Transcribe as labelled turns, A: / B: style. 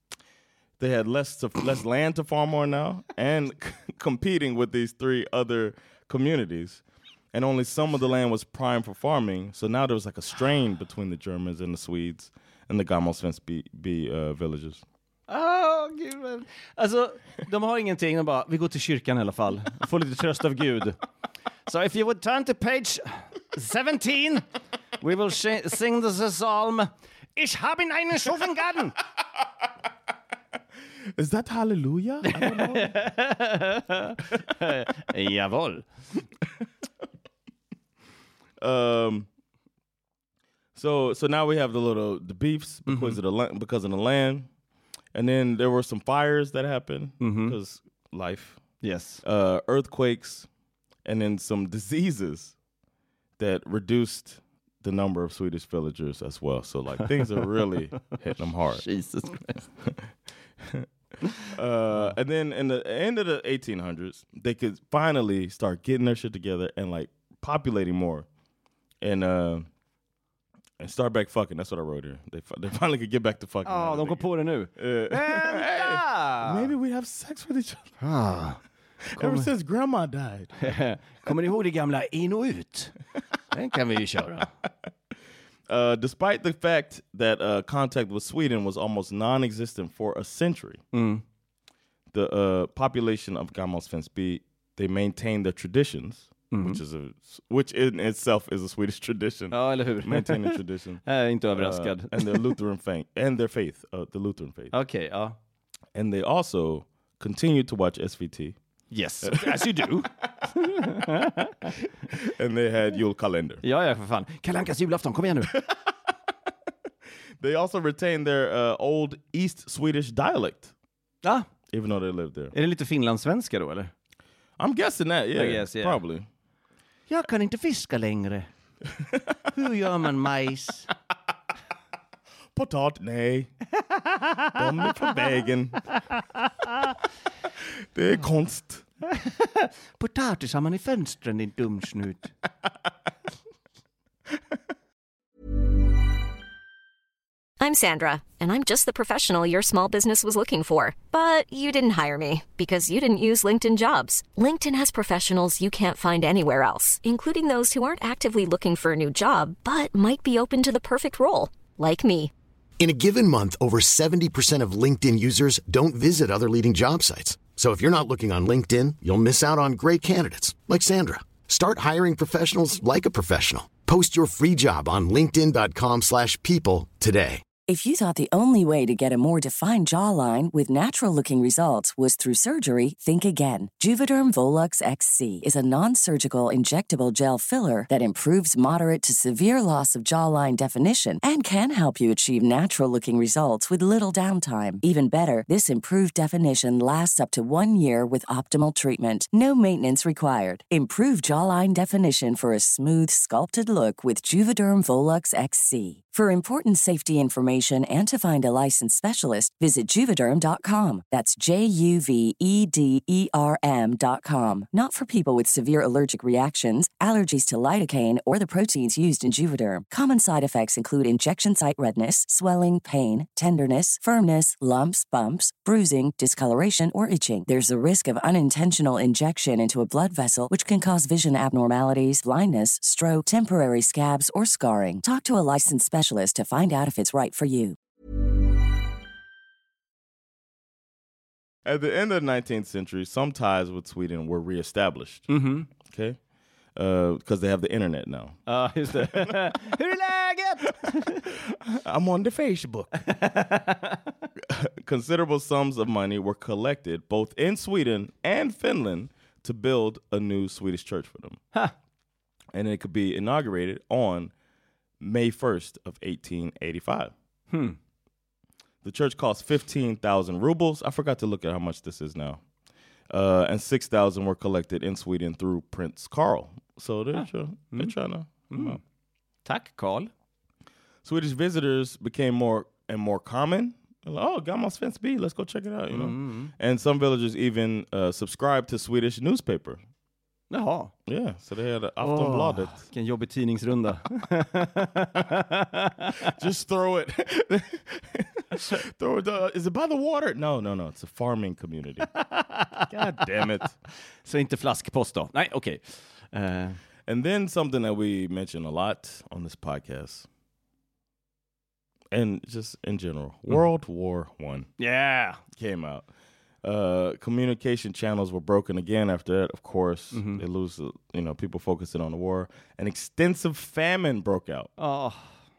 A: they had less to, less land to farm on now, and c- competing with these three other communities, and only some of the land was prime for farming. So now there was like a strain between the Germans and the Swedes and the Gammalsvensk B uh, villages.
B: Ah, gud. men- Alltså, de har ingenting. De bara, vi går till kyrkan i alla fall. Får lite tröst av Gud. So if you would turn to page 17, we will shi- sing the psalm. Ich habe einen Schofengarten.
A: Is that Hallelujah? I don't know.
B: Jawohl.
A: um, so so now we have the little the beefs because of the la- because of the land, and then there were some fires that happened because life.
B: Yes.
A: uh, earthquakes, and then some diseases that reduced the number of Swedish villagers as well. So like things are really hitting them hard.
B: Jesus Christ.
A: Uh, and then in the end of the 1800s, they could finally start getting their shit together and like populating more, and uh, and start back fucking. That's what I wrote here. They fi- they finally could get back to fucking.
B: Ja,
A: and
B: de går
A: everything.
B: på det nu. Vänta!
A: Maybe we have sex with each other.
B: Ah.
A: Ever since grandma died.
B: Kommer ni ihåg det gamla in och ut? Den kan vi ju köra.
A: uh, despite the fact that uh, contact with Sweden was almost non-existent for a century,
B: Mm.
A: the uh, population of Gammalsvensby they maintained their traditions, which is a which in itself is a Swedish tradition.
B: Mm-hmm. Ja, eller hur?
A: Maintaining tradition.
B: Jag är inte
A: Uh,
B: överraskad.
A: and their Lutheran faith, and their faith, uh, the Lutheran faith,
B: Okej, ja.
A: and they also continued to watch SVT,
B: Yes, as you do.
A: and they had Yule calendar.
B: Ja, ja, för fan. Kalle Ankas julafton, kom igen nu.
A: They also retained their uh, old East Swedish dialect,
B: Ja,
A: even though they lived there.
B: är det lite finlandssvenska då, eller?
A: I'm guessing that, yeah,
B: guess, yeah.
A: probably.
B: Jag kan inte fiska längre. Hur gör man majs?
A: Potat, nej. De är på vägen. Det är konst.
B: Potatis har man i fönstren, din dumsnut.
C: I'm Sandra, and I'm just the professional your small business was looking for. But you didn't hire me because you didn't use LinkedIn jobs. LinkedIn has professionals you can't find anywhere else, including those who aren't actively looking for a new job but might be open to the perfect role, like me.
D: In a given month, over 70% of LinkedIn users don't visit other leading job sites. So if you're not looking on LinkedIn, you'll miss out on great candidates like Sandra. Start hiring professionals like a professional. Post your free job on linkedin.com/people slash people today.
E: If you thought the only way to get a more defined jawline with natural looking results was through surgery, think again. Juvederm Volux XC is a non surgical injectable gel filler that improves moderate to severe loss of jawline definition and can help you achieve natural looking results with little downtime. Even better, this improved definition lasts up to one year with optimal treatment. No maintenance required. Improve jawline definition for a smooth, sculpted look with Juvederm Volux XC. For important safety information and to find a licensed specialist, visit juvederm.com. That's J U V E D E R M.com. Not for people with severe allergic reactions, allergies to lidocaine, or the proteins used in Juvederm. Common side effects include injection site redness, swelling, pain, tenderness, firmness, lumps, bumps, bruising, discoloration, or itching. There's a risk of unintentional injection into a blood vessel, which can cause vision abnormalities, blindness, stroke, temporary scabs, or scarring. Talk to a licensed specialist to find out if it's right for you.
A: At the end of the 19th century, some ties with Sweden were reestablished.
B: Mhm.
A: Okay? Because they have the internet now.
B: Ja, just det. Hur är läget?
A: I'm on the Facebook. Considerable sums of money were collected both in Sweden and Finland to build a new Swedish church for them. And it could be inaugurated on May 1st of 1885.
B: Hmm.
A: The church cost 15,000 rubles. I forgot to look at how much this is now. Uh, and 6,000 were collected in Sweden through Prince Carl. So they're, try- they're trying to.
B: Tack, Karl.
A: Swedish visitors became more and more common, I'm like, oh, got my Svensk B. Let's go check it out. You know, and some villagers even uh, subscribe to Swedish newspaper.
B: Jaha.
A: Yeah, so they had Aftonbladet.
B: Vilken jobbig tidningsrunda.
A: Just throw it. throw it. down. is it by the water? No, no, no. It's a farming community. God damn it.
B: Så inte flaskpost då? Nej, okej. Eh,
A: And then something that we mention a lot on this podcast, and just in general, World War One
B: yeah!
A: came out. Uh, communication channels were broken again after that. Of course, they lose. uh, You know, people focusing on the war. An extensive famine broke out.
B: Ja,